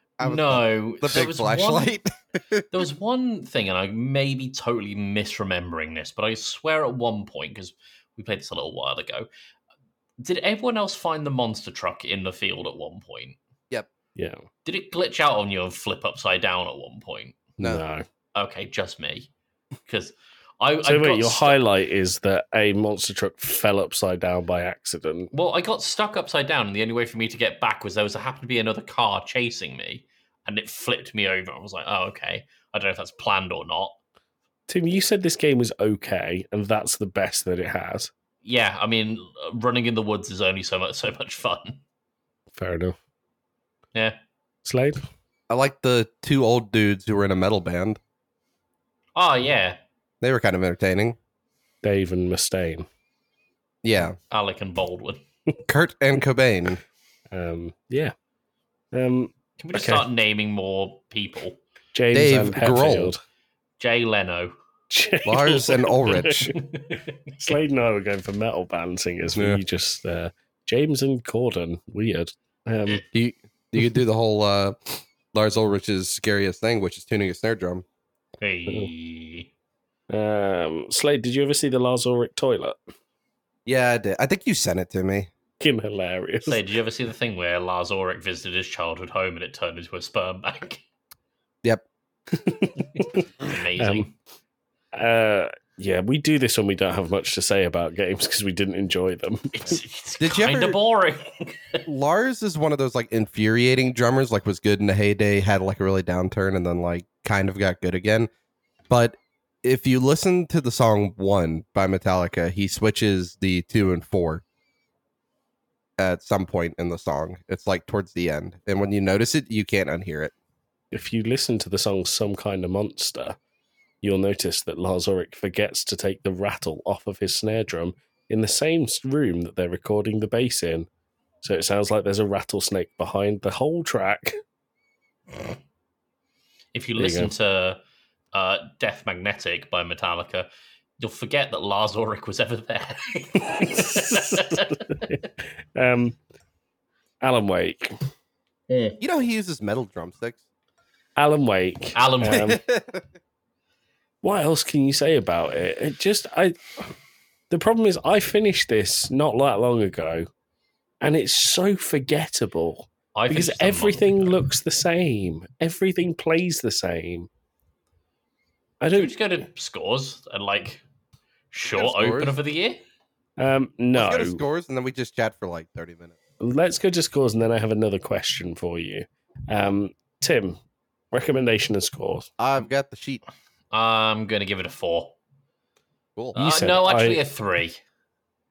I was- no, the there big was one- flashlight. there was one thing, and I may be totally misremembering this, but I swear at one point, because we played this a little while ago, did everyone else find the monster truck in the field at one point? yeah, Did it glitch out on you and flip upside down at one point? no. No. Okay, just me. Because I, So I wait, got your stu- highlight is that a monster truck fell upside down by accident. Well, I got stuck upside down, and the only way for me to get back was there was happened to be another car chasing me, and it flipped me over. I was like, oh, okay. I don't know if that's planned or not. Tim, you said this game was okay, and that's the best that it has. Yeah, I mean, running in the woods is only so much so much fun. Fair enough. Yeah. Slade. I like the two old dudes who were in a metal band. Oh yeah, They were kind of entertaining. Dave and Mustaine. Yeah, Alec and Baldwin. Kurt and Cobain. Um, yeah. Um, Can we just Okay. start naming more people? James Dave and Grohl. Hetfield. Jay Leno. James- Lars and Ulrich. Slade and I were going for metal band singers. Yeah. We just uh, James and Corden. Weird. Um, Do you do you do the whole uh, Lars Ulrich's scariest thing, which is tuning a snare drum? Hey. um, Slade, did you ever see the Lars Ulrich toilet? Yeah, I did. I think you sent it to me. Fucking hilarious. Say, did you ever see the thing where Lars Ulrich visited his childhood home and it turned into a sperm bank? Yep. Amazing. Um, Uh, yeah, we do this when we don't have much to say about games because we didn't enjoy them. it's it's Did you kind of ever- boring. Lars is one of those like infuriating drummers, like was good in the heyday, had like a really downturn, and then like kind of got good again. But if you listen to the song One by Metallica, he switches the two and four at some point in the song. It's like towards the end. And when you notice it, you can't unhear it. if you listen to the song Some Kind of Monster, you'll notice that Lars Ulrich forgets to take the rattle off of his snare drum in the same s- room that they're recording the bass in. So it sounds like there's a rattlesnake behind the whole track. If There you you listen to uh, Death Magnetic by Metallica, you'll forget that Lars Ulrich was ever there. um, Alan Wake. You know he uses metal drumsticks. Alan Wake. Alan Wake. Um, what else can you say about it? It just I the problem is I finished this not that long ago and it's so forgettable I because finished a month everything ago. looks the same. Everything plays the same. I Should we don't just go to scores and like short Let's go to opener scores. for the year? um no. Let's go to scores and then we just chat for like 30 minutes. let's go to scores and then I have another question for you. Um, Tim, recommendation and scores. I've got the sheet. I'm gonna give it a four. Cool. You Uh, said no, I- actually a three.